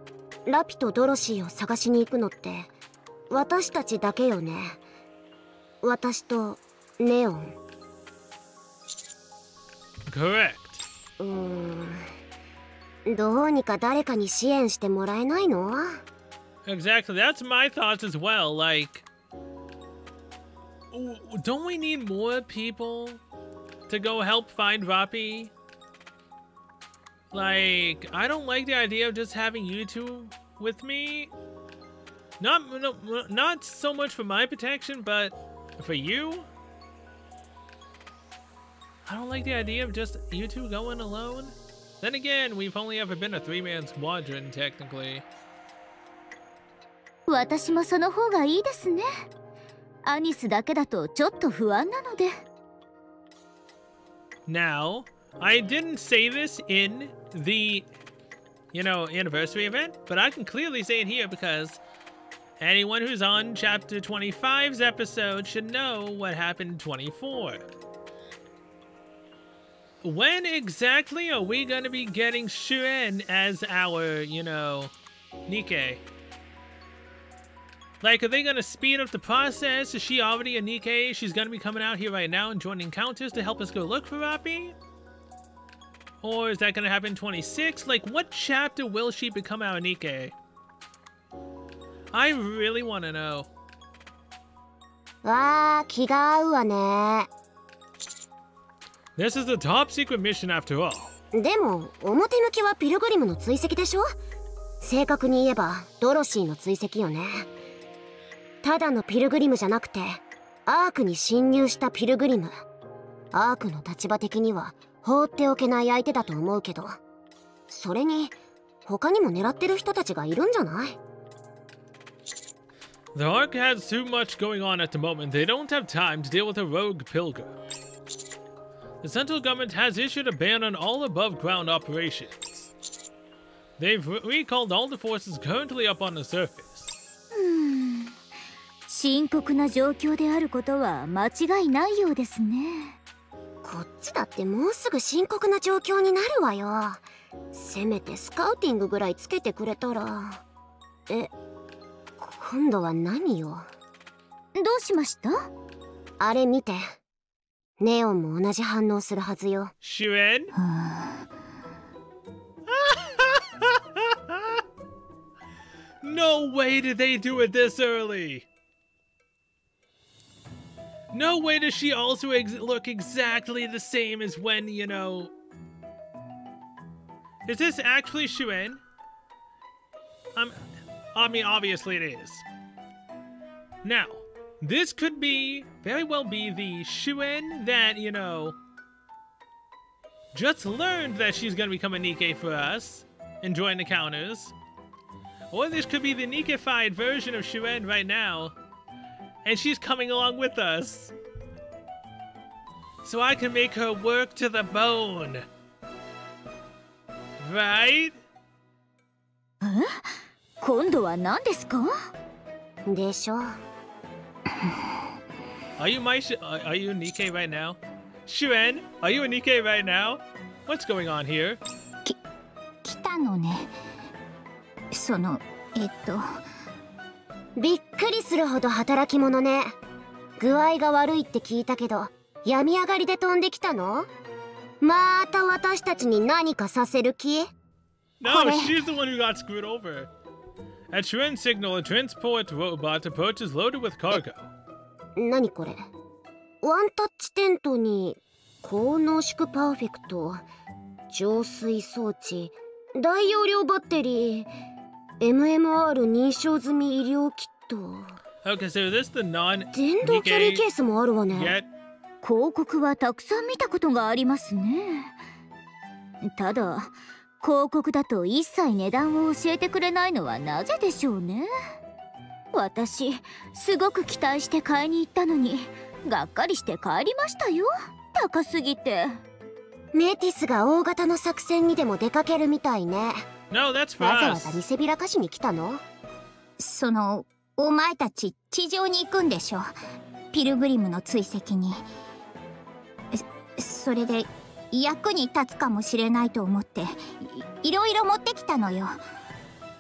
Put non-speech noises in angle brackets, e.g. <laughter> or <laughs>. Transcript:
ラピとドロシーを探しに行くのって私たちだけよね。私とネオン。Correct. うーん。どうにか誰かに支援してもらえないの？Exactly. That's my thoughts as well like don't we need more people to go help find Roppy? Like, I don't like the idea of just having you two with me. Not, no, not so much for my protection, but for you? I don't like the idea of just you two going alone. Then again, we've only ever been a three-man squadron, technically. Now, I didn't say this in the, you know, anniversary event, but I can clearly say it here because anyone who's on chapter 25's episode should know what happened in 24. When exactly are we going to be getting Shuen as our, you know, Nikkei? Like, are they gonna speed up the process? Is she already a Nikkei? She's gonna be coming out here right now and joining encounters to help us go look for Rappi? Or is that gonna happen 26? Like, what chapter will she become our Nikkei? I really wanna know. わあ気が合うわね。This is the top secret mission after all. でも表向きはピルグリムの追跡でしょ？正確に言えばドロシーの追跡よね。ただのピルグリムじゃなくてアークに侵入したピルグリム。アークの立場的には放っておけない相手だと思うけどそれに他にも狙ってる人たちがいるんじゃない？The Ark has too much going on at the moment. They don't have time to deal with a rogue pilgrim. The central government has issued a ban on all above ground operations. They've re- recalled all the forces currently up on the surface. 深刻な状況であることは間違いないようですねこっちだってもうすぐ深刻な状況になるわよせめてスカウティングぐらいつけてくれたらえ今度は何よどうしましたあれ見てネオンも同じ反応するはずよ Shuen? no way did they do it this early! No way does she also ex- look exactly the same as when, you know. Is this actually Shuen? Um, I mean, obviously it is. Now, this could be, very well be the Shuen that, you know, just learned that she's gonna become a Nikke for us and join the counters. Or this could be the Nikkeified version of Shuen right now. And she's coming along with us. So I can make her work to the bone. Right? 今度は何ですかでしょ <laughs> Are you my uh, are you Nikkei right now? Shuen, are you a Nikkei right now? What's going on here? き来たのねそのえっとびっくりするほど働き者ね具合が悪いって聞いたけど病み上がりで飛んできたのまた私たちに何かさせる気 she's the one who got screwed over. At Shuen's signal, a transport robot approaches loaded with cargo. 何これワンタッチテントに高濃縮パーフェクト浄水装置大容量バッテリー MMR 認証済み医療キット Okay, so is this the non 電動キャリーケースもあるわね yet? 広告はたくさん見たことがありますねただ広告だと一切値段を教えてくれないのはなぜでしょうね。私すごく期待して買いに行ったのにがっかりして帰りましたよ。高すぎて。メティスが大型の作戦にでも出かけるみたいね。No, that's for わざわ us. ざ見せびらかしに来たの？そのお前たち地上に行くんでしょ。ピルグリムの追跡に。そそれで役に立つかもしれないと思っていいろいろ持ってきたのよ。